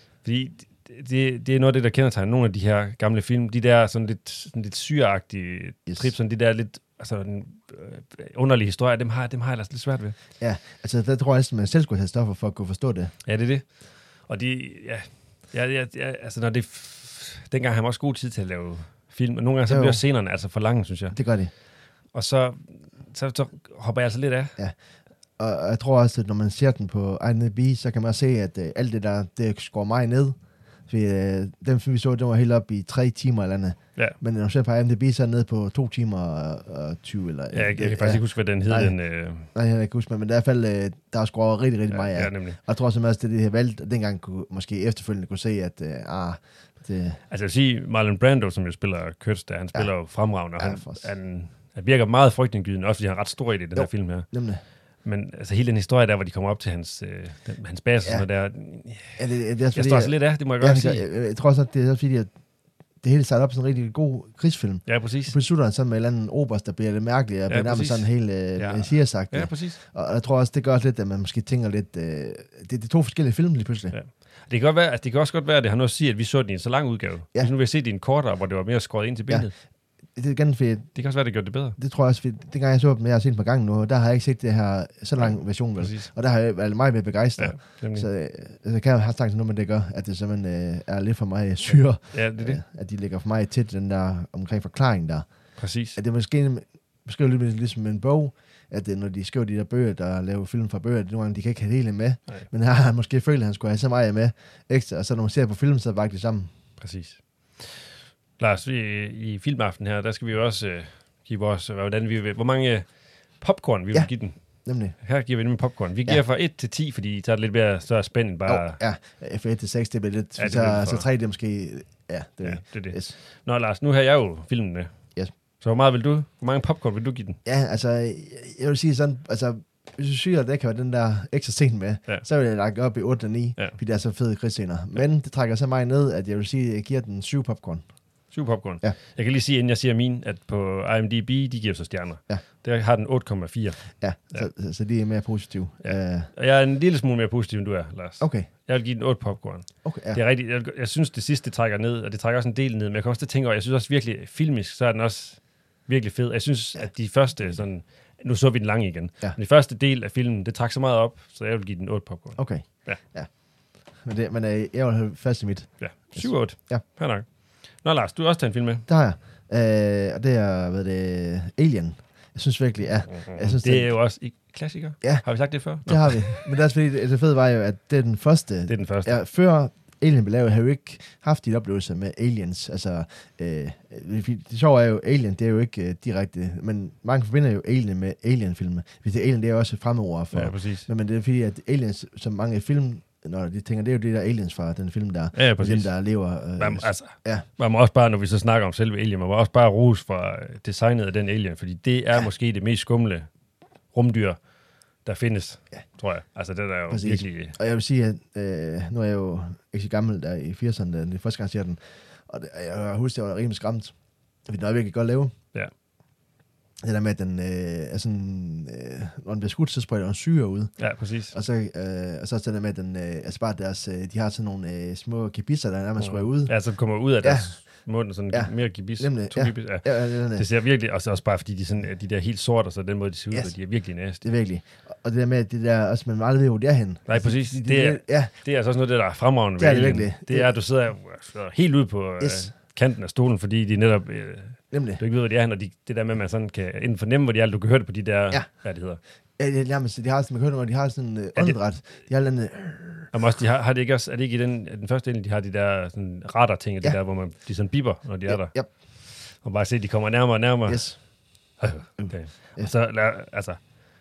Fordi det, det, det er noget af det, der kendetegner nogle af de her gamle film. De der sådan lidt, sådan lidt syreagtige yes. Yes. trip, sådan de der lidt altså, den, øh, underlige historier, dem har, dem har jeg altså lidt svært ved. Ja, altså der tror jeg næsten, man selv skulle tage stoffer for at kunne forstå det. Ja, det er det. Og de, ja, ja, ja, ja altså når det, f- dengang har man også god tid til at lave film, og nogle gange så Jo. bliver scenerne altså for lange, synes jeg. Det gør det. Og så, så, så hopper jeg altså lidt af. Og og jeg tror også, at når man ser den på IMDb, så kan man også se, at øh, alt det der, det skår mig ned. Fordi øh, den film, vi så, den var helt op i tre timer eller andet. Ja. Men når man ser på IMDb, så er den nede på to timer og- og 20 eller... Ja, jeg, jeg kan faktisk ikke huske, hvad den hed. Nej. Den, øh, Nej, jeg kan ikke huske, men men i hvert fald, øh, der er skåret rigtig, rigtig meget af. ja, nemlig. Og jeg tror simpelthen også, det er det, jeg valgte, dengang kunne, måske efterfølgende kunne se, at øh, ah, det, Altså jeg vil sige, Marlon Brando, som jo spiller Kurtz, der, han spiller ja. jo fremragende, og Ja, han, for s- han, han virker meget frygtindgydende, også fordi han er ret stor i det, den jo. Jo. her film her. nemlig, Men altså hele den historie der, hvor de kommer op til hans, øh, den, hans base ja. Ja. og sådan noget der, er det, er det også, jeg fordi, øh, står altså lidt af, det må jeg ja, godt det sige. gør- jeg, jeg, tror også, at det er også fordi, at det hele starter op som en rigtig god krigsfilm. Ja, præcis. Så slutter han sådan med en eller anden oberst, der bliver lidt mærkelig, og Ja, ja, bliver nærmest præcis. sådan helt øh, Ja. ja. siger Ja, ja. præcis. Og jeg tror også, det gør også lidt, at man måske tænker lidt, øh, det, det er to forskellige film lige pludselig. Ja. Det kan, godt være, altså, det kan også godt være, at det har noget at sige, at vi så den i en så lang udgave. Ja. Ja. Hvis nu vi har set det i en kortere, hvor det var mere skåret ind til Ja. benet. Ja. Det er igen, fordi Det kan også være, det gjorde det bedre. det tror jeg også, fordi dengang jeg så dem, jeg har set dem på gangen nu, der har jeg ikke set det her så lang version, vel? Præcis. Og der har jeg været meget mere begejstret. Ja, nemlig. Så, øh, så kan jeg have sagt noget, men det gør, at det simpelthen øh, er lidt for meget syre, ja, det er øh, det. at de ligger for meget tæt den der omkring forklaring der. Præcis. At det er måske beskriver lidt ligesom en bog, at øh, når de skriver de der bøger, der laver film fra bøger, nogle gange de kan ikke have det hele med, Nej. men her har han måske følt, at han skulle have så meget med ekstra, og så når man ser på filmen, så er det sammen. Præcis. Lars, vi, i filmaften her, der skal vi jo også øh, give vores, øh, hvordan vi vil, hvor mange øh, popcorn vi vil Ja. give den. Nemlig. Her giver vi nemlig popcorn. Vi Ja. giver fra 1 til 10, fordi så er det lidt mere større spænd end bare... Jo, ja, øh, fra 1 til 6, det bliver lidt, Ja, det så, bliver lidt for- så 3 det er måske, ja, Ja, det, ja. det er det. Yes. Nå Lars, nu har jeg jo filmen med. Yes. Så hvor meget vil du, hvor mange popcorn vil du give den? Ja, altså, jeg- jeg vil sige sådan, altså, hvis du synes, at det kan være den der ekstra scene med, Ja. ja. så vil jeg lagt op i 8 og 9, Ja. ja. fordi det er så fede krigsscener. Men det trækker så meget ned, at jeg vil sige, at jeg giver den 7 popcorn. Syv popcorn. Ja. Jeg kan lige sige, inden jeg siger min, at på IMDb, de giver så stjerner. Ja. Der har den 8,4. Ja, Ja. ja. Så, så, så de er mere positive. Ja. Uh, Og jeg er en lille smule mere positiv, end du er, Lars. okay, Jeg vil give den 8 popcorn. okay, ja. Det er rigtigt. Jeg, jeg synes, det sidste det trækker ned, og det trækker også en del ned, men jeg kan også til at tænke over, jeg synes også virkelig, filmisk, så er den også virkelig fed. Jeg synes, at de første sådan, nu så vi den lange igen, Ja. men den første del af filmen, det trak så meget op, så jeg vil give den 8 popcorn. Okay. Ja. ja. Men, det, men øh, jeg vil holde fast i mit. Ja, 7-8. Ja. Fair nok. Nå Lars, du har også taget en film med. Det har jeg. Øh, og det er, hvad er det, Alien. Jeg synes virkelig, ja. Jeg synes, Det er jo også en klassiker. Ja. Har vi sagt det før? Nå, det har vi. Men det er også fordi, det, det fede var jo, at det er den første. det er den første. Ja, før Alien blev lavet, har jo ikke haft de oplevelser med Aliens. Altså, øh, det, det sjove er jo, Alien, det er jo ikke øh, direkte, men mange forbinder jo Alien med Alien-filmer. Hvis det er Alien, det er jo også et fremord for. Ja, Ja. præcis. Men, men det er fordi, at Aliens, som mange film, når de tænker, det er jo det der Aliens fra, den film der, Ja, ja dem præcis. der lever. Øh, Man, må- altså, Ja. ja. man må også bare, når vi så snakker om selve Alien, man må også bare rose for øh, designet af den Alien, fordi det er måske det mest skumle rumdyr, der findes, Ja. ja. tror jeg. Altså, det der er jo Præcis. præcis. virkelig... Og jeg vil sige, at øh, nu er jeg jo ikke så gammel der i 80'erne, da den første gang jeg ser den. Og det, jeg husker, jeg var rimelig skræmt. Fordi den er virkelig godt lavet. Ja. Det der med, at den øh, er sådan... Øh, når den bliver skudt, så sprøjter den syre ud. Ja, præcis. Og så, øh, og så også det der med, at den, øh, altså bare deres, øh, de har sådan nogle øh, små kibisser, der nærmest rører ud. Ja, så kommer ud af Ja. deres mund, sådan Ja. ja. mere gibis, Nemlig, to ja. gibis. Ja. Ja, ja, det, er, Det ser virkelig, og så også bare fordi de, sådan, er de der helt sorte, og så den måde, de ser ud, Yes. yes. de er virkelig næste. det er virkelig. Og det der med, at det der, også man aldrig ved, hvor det er henne. Altså, Nej, præcis. Det, det, Det det, er- ja, Det er altså også noget, af det der er fremragende Det er det Alien. virkelig. Det er, at du sidder øh, helt ude på Yes. yes. kanten af stolen, fordi de netop... Øh, nemlig. du ikke ved, hvor de er henne, og de, det der med, at man sådan kan enten fornemme, hvor de er, eller du kan høre det på de der... Ja. Ja. Hvad det hedder. Ja, det er nærmest, de har sådan, man kan høre, når de har sådan øh, Ja, det- åndedræt. De har et eller andet, Jamen også, de har, har det ikke også, er det ikke i den, den første del, de har de der sådan, radar-ting, ja. Ja. de der, hvor man, de sådan biber, når de er der. Ja, Og bare se, de kommer nærmere og nærmere. Øh, ja, yes. Mm. Okay. Ja. Og så, la- altså,